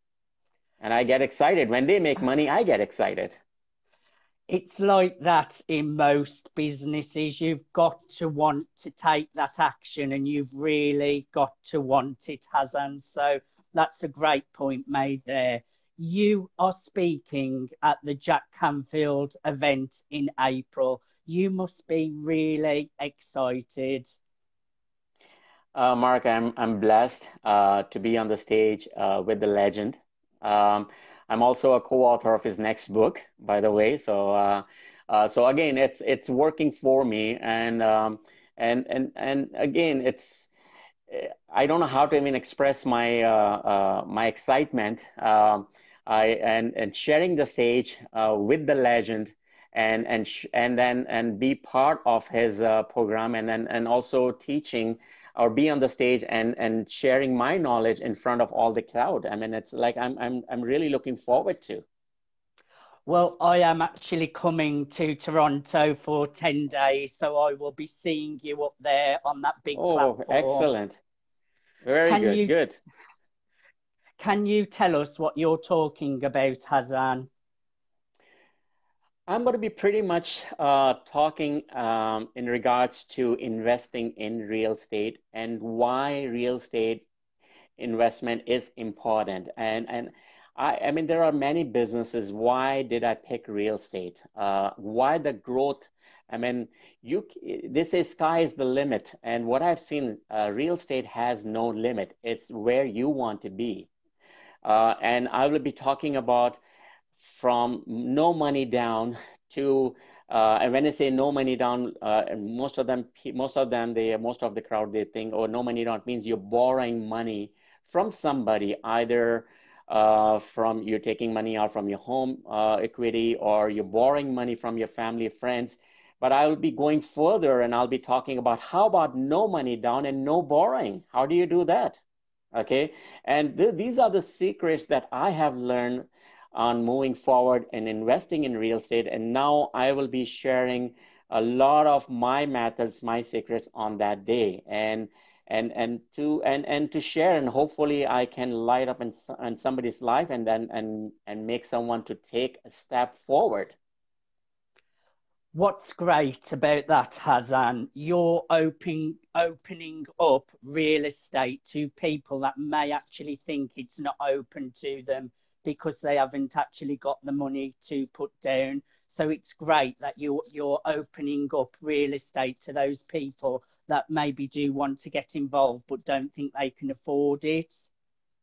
And I get excited. When they make money, I get excited. It's like that in most businesses. You've got to want to take that action and you've really got to want it, Hassan. So that's a great point made there. You are speaking at the Jack Canfield event in April. You must be really excited. Uh, Mark, I'm I'm blessed uh, to be on the stage uh, with the legend. Um, I'm also a co-author of his next book, by the way. So, uh, uh, so again, it's it's working for me, and um, and and and again, it's I don't know how to even express my uh, uh my excitement. Um, I and and sharing the stage uh, with the legend, and and and then and be part of his uh, program, and then and also teaching or be on the stage and and sharing my knowledge in front of all the crowd. I mean, it's like I'm I'm I'm really looking forward to. Well, I am actually coming to Toronto for 10 days, so I will be seeing you up there on that big oh, platform. excellent. Very can good, you, good. Can you tell us what you're talking about, Hassan? I'm going to be pretty much uh, talking um, in regards to investing in real estate and why real estate investment is important. And and I, I mean, there are many businesses. Why did I pick real estate? Uh, why the growth? I mean, you they say sky is the limit, and what I've seen, uh, real estate has no limit. It's where you want to be. Uh, and I will be talking about from no money down to uh, and when I say no money down, uh, most of them, most of them, they, most of the crowd, they think, oh, no money down means you're borrowing money from somebody, either uh, from you're taking money out from your home uh, equity or you're borrowing money from your family, friends. But I will be going further and I'll be talking about how about no money down and no borrowing? How do you do that? Okay. And th- these are the secrets that I have learned on moving forward and investing in real estate. And now I will be sharing a lot of my methods, my secrets on that day. And and and to and and to share and hopefully i can light up in, in somebody's life and then and and make someone to take a step forward what's great about that Hassan you're opening opening up real estate to people that may actually think it's not open to them because they haven't actually got the money to put down so it's great that you you're opening up real estate to those people that maybe do want to get involved but don't think they can afford it?